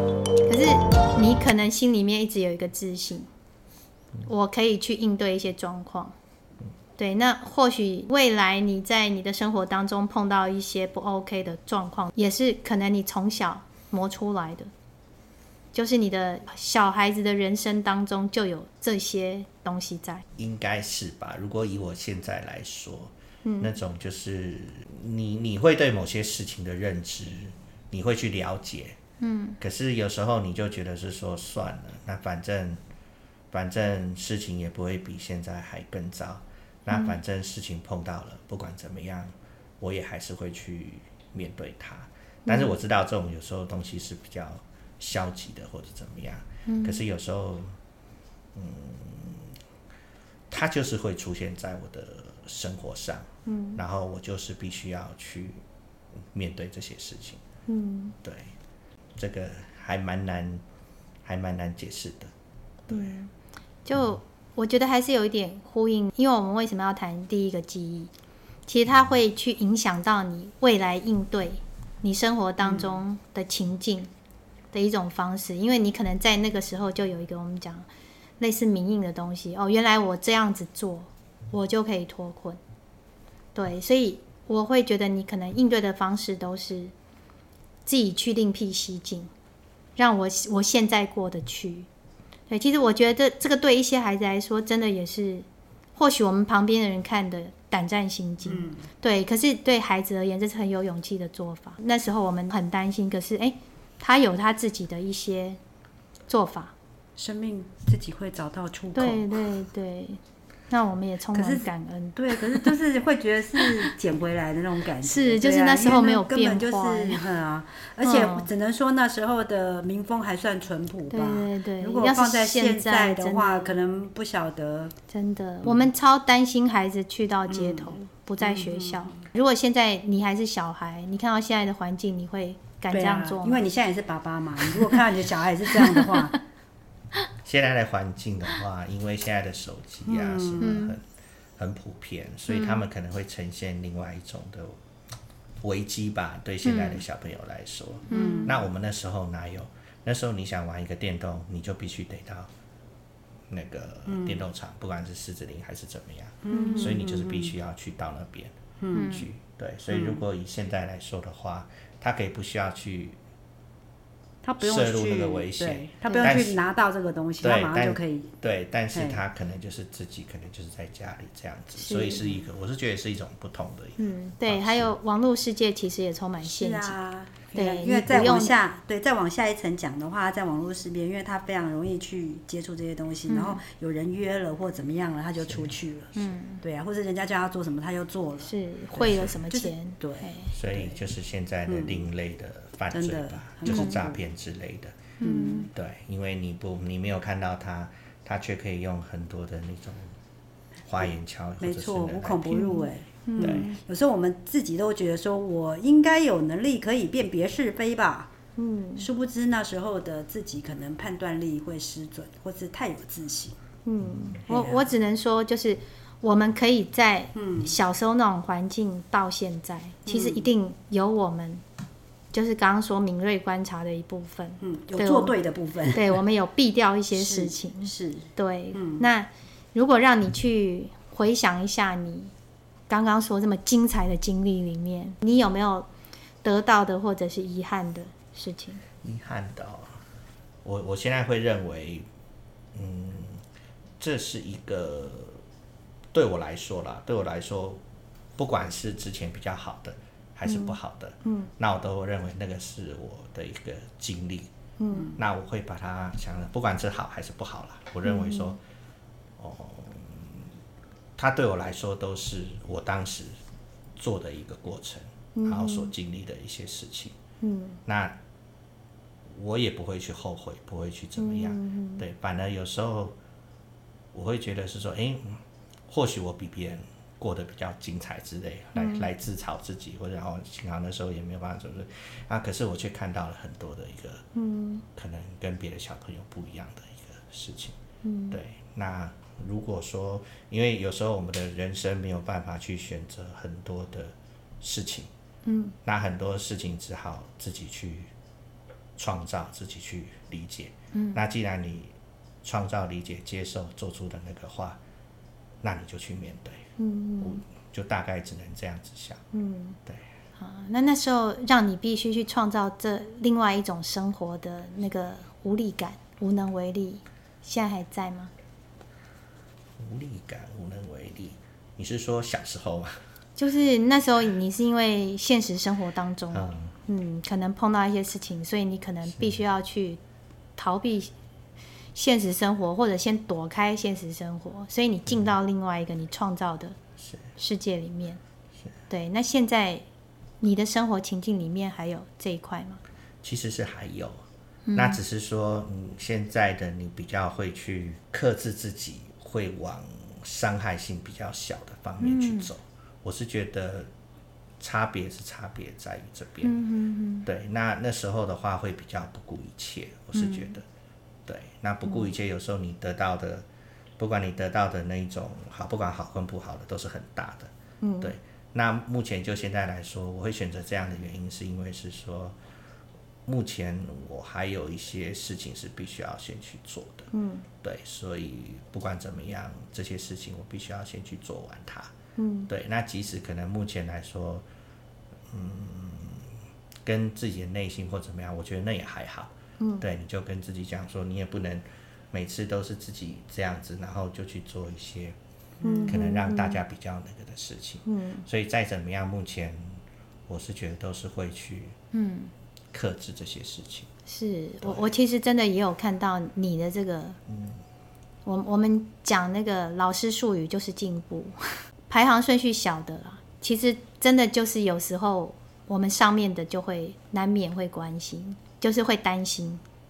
可是你可能心里面一直有一个自信，我可以去应对一些状况。对，那或许未来你在你的生活当中碰到一些不 OK 的状况，也是可能你从小磨出来的，就是你的小孩子的人生当中就有这些东西在。应该是吧？如果以我现在来说，嗯，那种就是你你会对某些事情的认知，你会去了解，嗯，可是有时候你就觉得是说算了，那反正反正事情也不会比现在还更糟。那反正事情碰到了，不管怎么样，我也还是会去面对它。但是我知道这种有时候东西是比较消极的，或者怎么样。嗯可是有时候，嗯，它就是会出现在我的生活上。嗯，然后我就是必须要去面对这些事情。嗯，对，这个还蛮难，还蛮难解释的。对，就。我觉得还是有一点呼应，因为我们为什么要谈第一个记忆？其实它会去影响到你未来应对你生活当中的情境的一种方式，因为你可能在那个时候就有一个我们讲类似明印的东西哦，原来我这样子做，我就可以脱困。对，所以我会觉得你可能应对的方式都是自己去另辟蹊径，让我我现在过得去。对，其实我觉得这这个对一些孩子来说，真的也是，或许我们旁边的人看的胆战心惊，嗯，对。可是对孩子而言，这是很有勇气的做法。那时候我们很担心，可是哎，他有他自己的一些做法，生命自己会找到出口。对对对。那我们也充满感恩，对，可是就是会觉得是捡回来的那种感觉，是，就是那时候没有变化，根本就是嗯啊，而且只能说那时候的民风还算淳朴吧，对对对。如果放在现在的话，可能不晓得。真的，我们超担心孩子去到街头，不在学校。如果现在你还是小孩，你看到现在的环境，你会敢这样做吗？因为你现在也是爸爸嘛，你如果看到你的小孩也是这样的话。现在的环境的话，因为现在的手机啊什么很很普遍，所以他们可能会呈现另外一种的危机吧。对现在的小朋友来说，嗯，那我们那时候哪有？那时候你想玩一个电动，你就必须得到那个电动厂，不管是狮子林还是怎么样，嗯，所以你就是必须要去到那边，嗯，去对。所以如果以现在来说的话，他可以不需要去。他不用去，他不用去拿到这个东西，他马上就可以。对，但是他可能就是自己，可能就是在家里这样子，所以是一个，我是觉得是一种不同的。嗯，对，还有网络世界其实也充满陷阱。对，因为再往下，对，再往下一层讲的话，在网络世界，因为他非常容易去接触这些东西，然后有人约了或怎么样了，他就出去了。嗯，对啊，或者人家叫他做什么，他又做了，是汇了什么钱？对，所以就是现在的另类的。犯罪吧，就是诈骗之类的。嗯，对，因为你不，你没有看到他，他却可以用很多的那种花言巧语，没错，无孔不入哎。嗯，对，有时候我们自己都觉得说，我应该有能力可以辨别是非吧。嗯，殊不知那时候的自己可能判断力会失准，或是太有自信。嗯，我我只能说，就是我们可以在小时候那种环境到现在，其实一定有我们。就是刚刚说敏锐观察的一部分，嗯，有做对的部分，对，我们有避掉一些事情，是，是。对。嗯，那如果让你去回想一下你刚刚说这么精彩的经历里面，你有没有得到的或者是遗憾的事情？遗憾的，我我现在会认为，嗯，这是一个对我来说啦，对我来说，不管是之前比较好的。还是不好的，嗯，嗯，那我都认为那个是我的一个经历，嗯，那我会把它想的，不管是好还是不好啦，我认为说，哦、嗯，它对我来说都是我当时做的一个过程，嗯、然后所经历的一些事情，嗯，那我也不会去后悔，不会去怎么样，嗯、对，反而有时候我会觉得是说，哎、欸，或许我比别人。过得比较精彩之类，来来自嘲自己，或者然后幸好那时候也没有办法，怎么啊，可是我却看到了很多的一个，嗯，可能跟别的小朋友不一样的一个事情，嗯，对。那如果说，因为有时候我们的人生没有办法去选择很多的事情，嗯，那很多事情只好自己去创造，自己去理解。嗯，那既然你创造、理解、接受、做出的那个话，那你就去面对。嗯，我就大概只能这样子想。嗯，对。好，那那时候让你必须去创造这另外一种生活的那个无力感、无能为力，现在还在吗？无力感、无能为力，你是说小时候吗？就是那时候，你是因为现实生活当中，嗯，嗯，可能碰到一些事情，所以你可能必须要去逃避现实生活，或者先躲开现实生活，所以你进到另外一个你创造的世界里面。对，那现在你的生活情境里面还有这一块吗？其实是还有，那只是说，嗯，现在的你比较会去克制自己，会往伤害性比较小的方面去走。嗯我是觉得差别是差别在于这边，对，那那时候的话会比较不顾一切，我是觉得，嗯、对，那不顾一切，有时候你得到的，嗯、不管你得到的那一种好，不管好跟不好的，都是很大的，嗯，对。那目前就现在来说，我会选择这样的原因，是因为是说，目前我还有一些事情是必须要先去做的，嗯，对，所以不管怎么样，这些事情我必须要先去做完它。嗯，对，那即使可能目前来说，嗯，跟自己的内心或怎么样，我觉得那也还好。嗯，对，你就跟自己讲说，你也不能每次都是自己这样子，然后就去做一些，嗯，可能让大家比较那个的事情。嗯，所以再怎么样，目前我是觉得都是会去，嗯，克制这些事情。是我，我其实真的也有看到你的这个，嗯，我我们讲那个老师术语就是进步。排行顺序小的啦，其实真的就是有时候我们上面的就会难免会关心，就是会担心，